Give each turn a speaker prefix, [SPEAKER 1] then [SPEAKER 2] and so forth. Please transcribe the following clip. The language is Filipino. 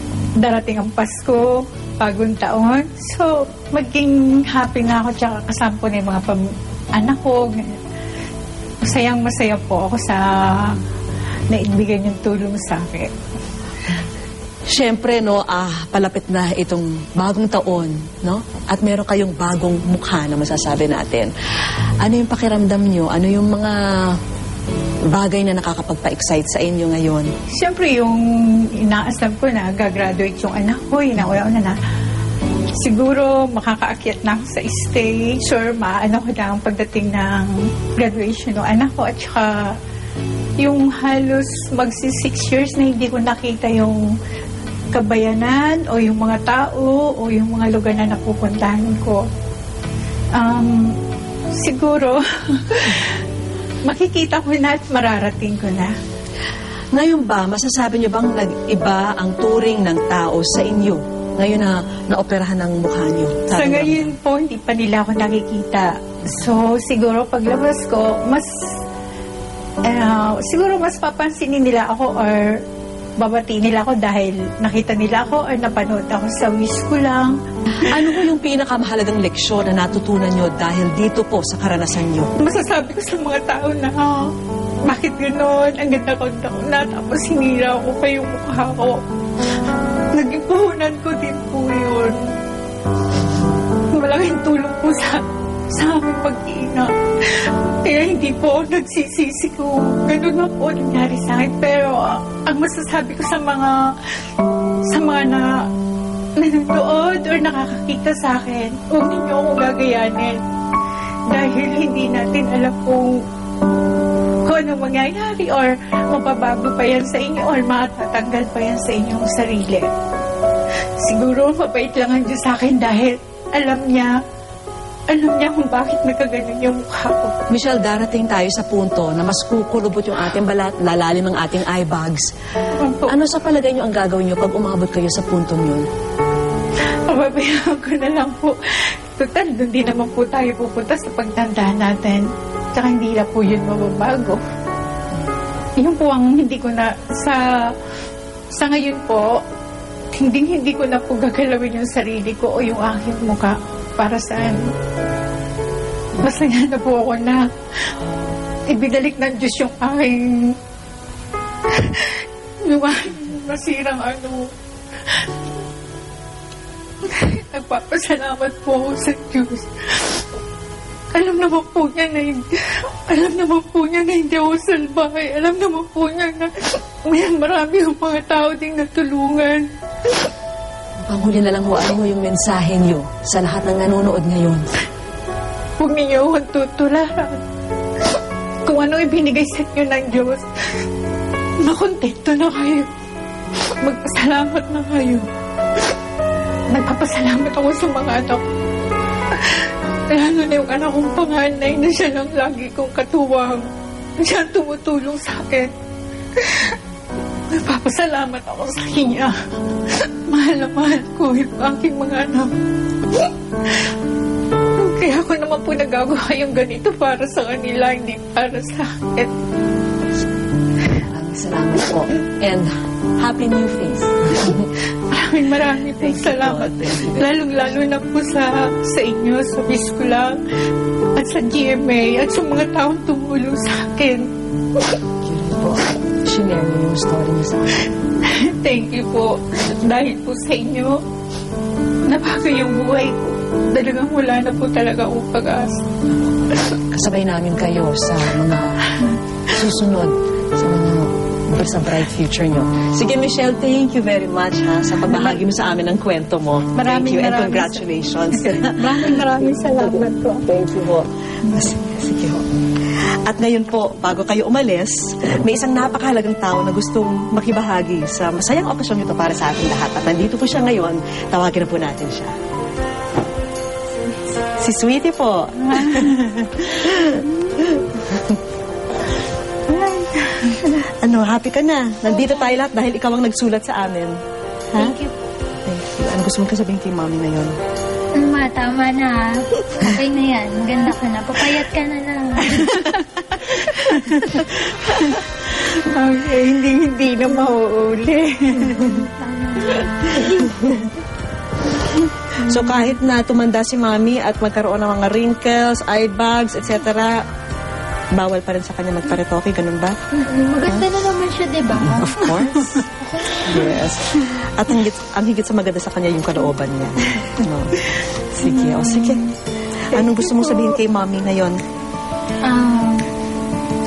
[SPEAKER 1] darating ang Pasko, bagong taon. So, maging happy nga ako tsaka kasama ko na yung mga pam- anak ko. Masayang masaya po ako sa naibigay niyong tulong sa akin.
[SPEAKER 2] Siyempre, no, ah, palapit na itong bagong taon, no? At meron kayong bagong mukha na masasabi natin. Ano yung pakiramdam niyo? Ano yung mga bagay na nakakapagpa-excite sa inyo ngayon?
[SPEAKER 1] Siyempre, yung inaasam ko na gagraduate yung anak ko, inauna na na. Siguro makakaakyat na sa stage or maano ko na ang pagdating ng graduation ng anak ko at saka yung halos magsi six years na hindi ko nakita yung kabayanan o yung mga tao o yung mga lugar na napupuntahan ko. Um, siguro, makikita ko na at mararating ko na.
[SPEAKER 2] Ngayon ba, masasabi niyo bang nag-iba ang turing ng tao sa inyo? Ngayon na naoperahan ng mukha niyo.
[SPEAKER 1] Sa
[SPEAKER 2] mo.
[SPEAKER 1] ngayon po, hindi pa nila ako nakikita. So, siguro paglabas ko, mas, eh, siguro mas papansinin nila ako or babati nila ako dahil nakita nila ako or napanood ako sa wish ko lang.
[SPEAKER 2] Ano po yung pinakamahalagang leksyon na natutunan niyo dahil dito po sa karanasan niyo?
[SPEAKER 1] Masasabi ko sa mga tao na, "Ah, bakit gano'n? Ang ganda-ganda ko na, tapos hinira ko pa yung mukha ko. Naging puhunan ko din po yun. Malaking tulong po sa, sa aming pag-iina. Kaya hindi po ako nagsisisi kung gano'n na po nangyari sa akin. Pero ah, ang masasabi ko sa mga, sa mga na, nanonood or nakakakita sa akin, huwag ninyo akong gagayanin. Dahil hindi natin alam kung kung anong mangyayari or mapabago pa yan sa inyo or matatanggal pa yan sa inyong sarili. Siguro mabait lang ang Diyos sa akin dahil alam niya, alam niya kung bakit nagkaganon yung mukha ko.
[SPEAKER 2] Michelle, darating tayo sa punto na mas kukulubot yung ating balat, lalalim ang ating eye bags.
[SPEAKER 1] Opo.
[SPEAKER 2] Ano sa palagay niyo ang gagawin niyo pag umabot kayo sa puntong yun?
[SPEAKER 1] Pababayaan ko na lang po. Total, doon din naman po tayo pupunta sa pagtanda natin. Tsaka hindi na po yun mababago. Yun po ang hindi ko na, sa, sa ngayon po, hindi hindi ko na po gagalawin yung sarili ko o yung aking muka para saan. Masaya na po ako na ibinalik ng Diyos yung aking yung aking masirang ano Nagpapasalamat po ako sa Diyos. Alam naman po niya na hindi, alam naman po niya na hindi ako salbahay. Alam naman po niya na may marami yung mga tao ding natulungan.
[SPEAKER 2] Panghuli na lang ho, ano yung mensahe niyo sa lahat ng nanonood ngayon?
[SPEAKER 1] Huwag ninyo akong tutularan. Kung ano ibinigay sa inyo ng Diyos, makontento na kayo. Magpasalamat na kayo. Nagpapasalamat ako sa mga anak ko. Lalo na yung anak kong panganay na siya lang lagi kong katuwang. Siya tumutulong sa akin. Nagpapasalamat ako sa kanya. Mahal na mahal ko yung aking mga anak. Kaya ako naman po nagagawa yung ganito para sa kanila, hindi para sa akin.
[SPEAKER 2] Maraming salamat po. And happy new face.
[SPEAKER 1] Maraming maraming po salamat. Lalong-lalo na po sa, sa inyo, sa lang, at sa GMA, at sa mga taong tumulong sa akin.
[SPEAKER 2] Yun po. Share niyo yung story niyo sa akin.
[SPEAKER 1] Thank you po. Dahil po sa inyo, nabago yung buhay ko. Talagang wala na po talaga akong pag-asa.
[SPEAKER 2] Kasabay namin kayo sa mga susunod sa mga sa bright future nyo. Sige, Michelle, thank you very much ha sa pagbahagi mo sa amin ng kwento mo. thank
[SPEAKER 1] Maraming
[SPEAKER 2] you and
[SPEAKER 1] maraming
[SPEAKER 2] congratulations.
[SPEAKER 1] Maraming maraming salamat po.
[SPEAKER 2] Thank you po. Sige, ho. At ngayon po, bago kayo umalis, may isang napakahalagang tao na gustong makibahagi sa masayang okasyon ito para sa ating lahat. At nandito po siya ngayon, tawagin na po natin siya. Si Sweetie po. ano, happy ka na. Nandito tayo lahat dahil ikaw ang nagsulat sa amin. Ha?
[SPEAKER 1] Thank you.
[SPEAKER 2] Okay. gusto mong kasabihin kay mami ngayon?
[SPEAKER 3] Ma, tama na. Okay na yan. Ganda ka na. Papayat ka na lang.
[SPEAKER 1] Okay, hindi, hindi na mauuli.
[SPEAKER 2] So kahit na tumanda si mami at magkaroon ng mga wrinkles, eye bags, etc., bawal pa rin sa kanya magparetoke, ganun ba?
[SPEAKER 3] Mm, Maganda na naman siya, di ba?
[SPEAKER 2] Of course. yes. At ang higit, ang higit sa maganda sa kanya yung kalooban niya. No. Sige, o sige. Anong gusto mong sabihin kay mami ngayon?
[SPEAKER 3] Ah,